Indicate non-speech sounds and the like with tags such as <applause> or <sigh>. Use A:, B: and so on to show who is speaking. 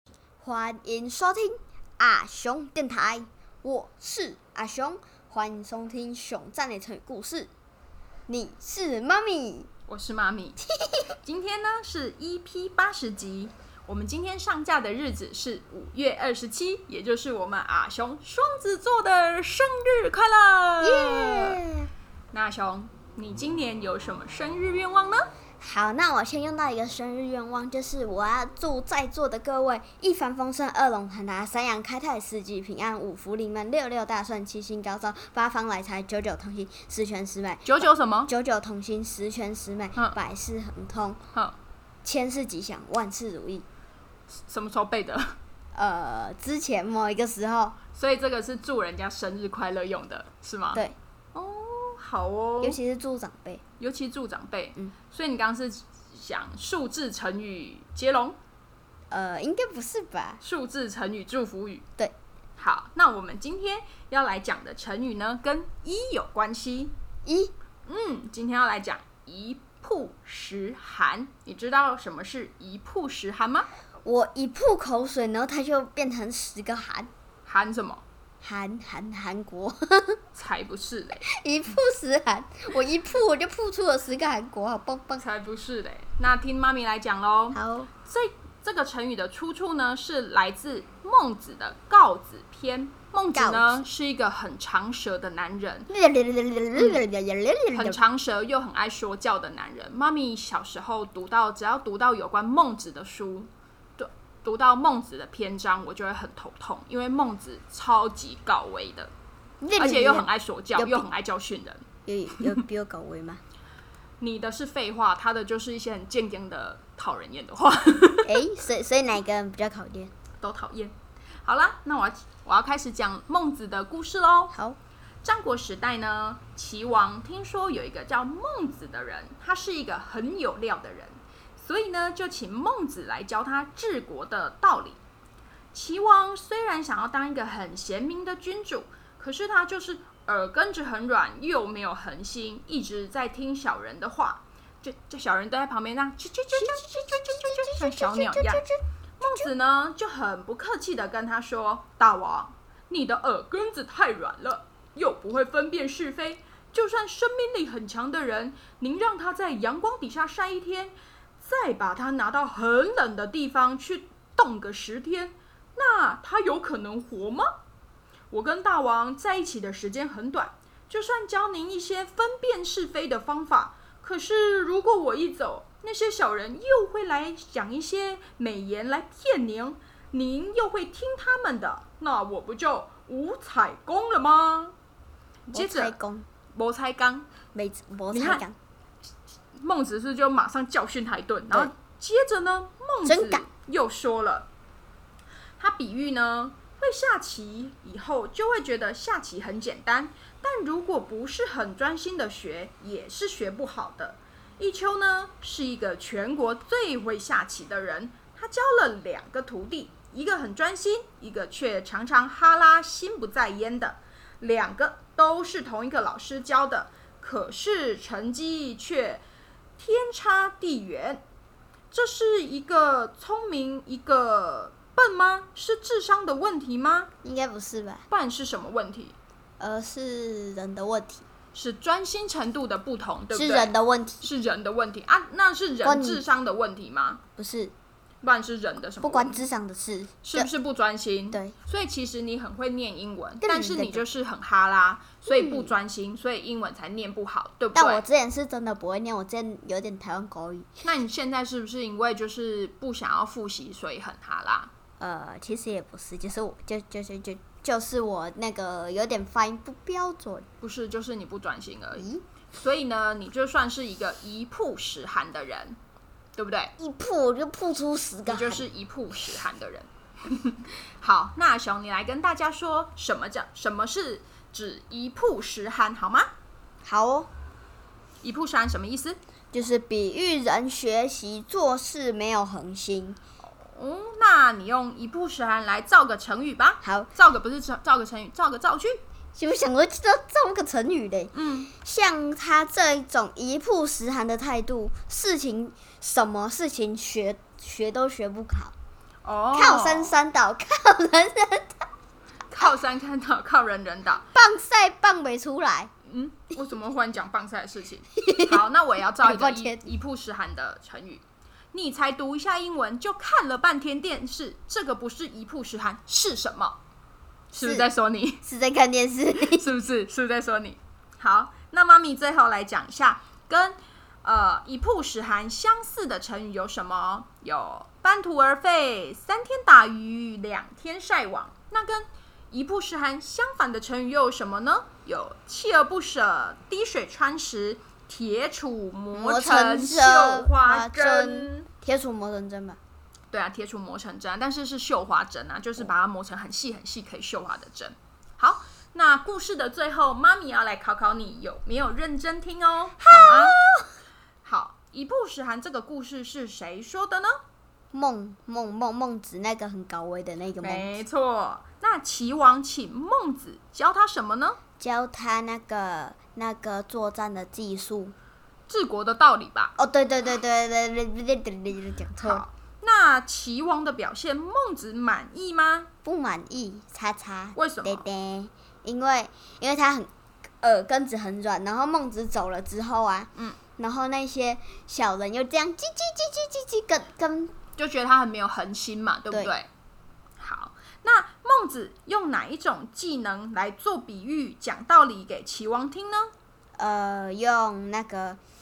A: 欢迎收听阿雄电台，我是阿雄，欢迎收听熊赞的成语故事。你是妈咪，
B: 我是
A: <laughs>
B: 妈咪。今天呢是 EP 八十集，我们今天上架的日子是五月二十七，也就是我们阿雄双子座的生日快乐！
A: 耶！
B: 那阿雄，你今年有什么生日愿望呢？
A: 好，那我先用到一个生日愿望，就是我要祝在座的各位一帆风顺、二龙腾达、三阳开泰、四季平安、五福临门、六六大顺、七星高照、八方来财、九九同心、十全十美。
B: 九九什么？
A: 九九同心，十全十美，
B: 嗯
A: 百事亨通，
B: 哼，
A: 千事吉祥，万事如意。
B: 什么时候背的？ <laughs>
A: 呃，之前某一个时候，
B: 所以这个是祝人家生日快乐用的，是吗？。
A: 对，
B: 哦，好哦。
A: 尤其是助长辈，
B: 尤其祝长辈。
A: 嗯。
B: 所以你刚刚是想数字成语接龙。
A: 呃，应该不是吧？
B: 数字成语祝福语。
A: 对，
B: 好，那我们今天要来讲的成语呢，跟一有关系。
A: 一
B: 嗯，今天要来讲一曝十寒。你知道什么是一曝十寒吗？
A: 我一吐口水，然后它就变成十个韩，
B: 寒什么？
A: 韩韩韩国，
B: 才不是嘞，
A: 一吐十韩，我一吐我就吐出了十个韩国，好棒棒。
B: 才不是嘞。那听妈咪来讲喽。
A: 好，
B: 这这个成语的出处呢，是来自孟子的《告子篇》。孟子呢是一个很长舌的男人，很长舌又很爱说教的男人。妈咪小时候读到，只要读到有关孟子的书，读读到孟子的篇章，我就会很头痛，因为孟子超级高危的，而且又很爱说教，
A: 有比
B: 又很爱教训人。
A: 有有比我搞威吗？
B: 你的是废话，他的就是一些很贱贱的、讨人厌的话， <laughs>
A: 哎、所以所以哪一个人比较考验？
B: 都讨厌。好啦，那我要我要开始讲孟子的故事喽。
A: 好，
B: 战国时代呢，齐王听说有一个叫孟子的人，他是一个很有料的人，所以呢，就请孟子来教他治国的道理。齐王虽然想要当一个很贤明的君主，可是他就是耳根子很软，又没有恒心，一直在听小人的话。这这小人都在旁边这样啾啾啾啾啾啾啾啾，像小鸟一样。孟子呢就很不客气的跟他说：“大王，你的耳根子太软了，又不会分辨是非。就算生命力很强的人，您让他在阳光底下晒一天，再把他拿到很冷的地方去冻个十天，那他有可能活吗？我跟大王在一起的时间很短，就算教您一些分辨是非的方法，可是如果我一走，那些小人又会来讲一些美言来骗您，您又会听他们的，那我不就无采功了吗？接
A: 猜
B: 着，
A: 公，
B: 摩猜刚
A: 没我
B: 你
A: 猜
B: 看
A: 刚，
B: 孟子是就马上教训他一顿，
A: 对
B: 然后接着呢，孟
A: 真
B: 子
A: 敢
B: 又说了，他比喻呢，会下棋以后就会觉得下棋很简单，但如果不是很专心的学，也是学不好的。弈秋呢是一个全国最会下棋的人，他教了两个徒弟，一个很专心，一个却常常哈拉心不在焉的，两个都是同一个老师教的，可是成绩却天差地远。这是一个聪明，一个笨吗？是智商的问题吗？
A: 应该不是吧？
B: 不然是什么问题？
A: 而是人的问题，
B: 是专心程度的不同，对不对？
A: 是人的问题，
B: 是人的问题啊，那是
A: 关
B: 人
A: 你
B: 智商的问题吗？
A: 不是
B: 不然是人的什么问题？
A: 不关智商的事。
B: 是不是不专心？
A: 对，
B: 所以其实你很会念英文，
A: 对
B: 但是
A: 对
B: 你
A: 对
B: 就是很哈拉，所以不专心，所以英文才念不好，对不
A: 但我
B: 对？
A: 之前是真的不会念，我之前有点台湾口语，
B: 那你现在是不是因为就是不想要复习，所以很哈拉？
A: 呃，其实也不是，就是我就就就就就是我那个有点发音不标准，
B: 不是，就是你不专心而已。
A: 咦，
B: 所以呢，你就算是一个一曝十寒的人，对不对？
A: 一扑我就扑出十个汗，
B: 你就是一曝十寒的人。 <laughs> 好，那熊，你来跟大家说什么叫什么是指一曝十寒，好吗？
A: 好哦，
B: 一步山什么意思？
A: 就是比喻人学习做事没有恒心。
B: 哦，那你用一步山来造个成语吧。
A: 好，
B: 造个不是造造个成语，造个造句。
A: 就想说这这么个成语嘞。
B: 嗯，
A: 像他这种一曝十寒的态度，事情什么事情学学都学不好，
B: 哦，
A: 靠山山倒，靠人人
B: 靠山看到，靠人人倒。
A: 棒晒棒没出来。
B: 嗯，为什么忽然讲棒赛的事
A: <laughs>
B: 情？好，那我也要造一个
A: 抱歉
B: 一一曝十寒的成语。你才读一下英文，就看了半天电视，这个不是一曝十寒是什么？是不是
A: 是
B: 在说你？
A: 是在看电视，
B: <laughs> 是不是？是不是在说你？好，那妈咪最后来讲一下跟呃一曝十寒相似的成语有什么？有半途而废、三天打鱼两天晒网。那跟一曝十寒相反的成语又有什么呢？有锲而不舍、滴水穿石、铁杵磨
A: 磨
B: 成
A: 成
B: 绣
A: 针
B: 花
A: 花
B: 针
A: 针。铁杵磨成针吧。
B: 对啊，铁杵磨成针啊，但是是绣花针啊，就是把它磨成很细很细可以绣花的针。好，那故事的最后，妈咪要来考考你有没有认真听哦，好吗？好，一步十寒这个故事是谁说的呢？
A: 孟孟孟孟子那个很高危的那个孟，
B: 没错，那齐王请孟子教他什么呢？
A: 教他那个那个作战的技术。
B: 治国的道理吧。
A: 哦，对对对对对对对对对对，讲错，
B: 好，那齐王的表现，孟子满意吗？
A: 不满意，叉叉。
B: 为什么
A: 爹爹，因为因为他很耳根子很软，然后孟子走了之后啊，
B: 嗯，
A: 然后那些小人又这样叽叽叽叽叽叽跟跟
B: 就觉得他很没有恒心嘛，对不对？
A: 对
B: 好，那孟子用哪一种技能来做比喻、讲道理给齐王听呢？
A: 呃用那个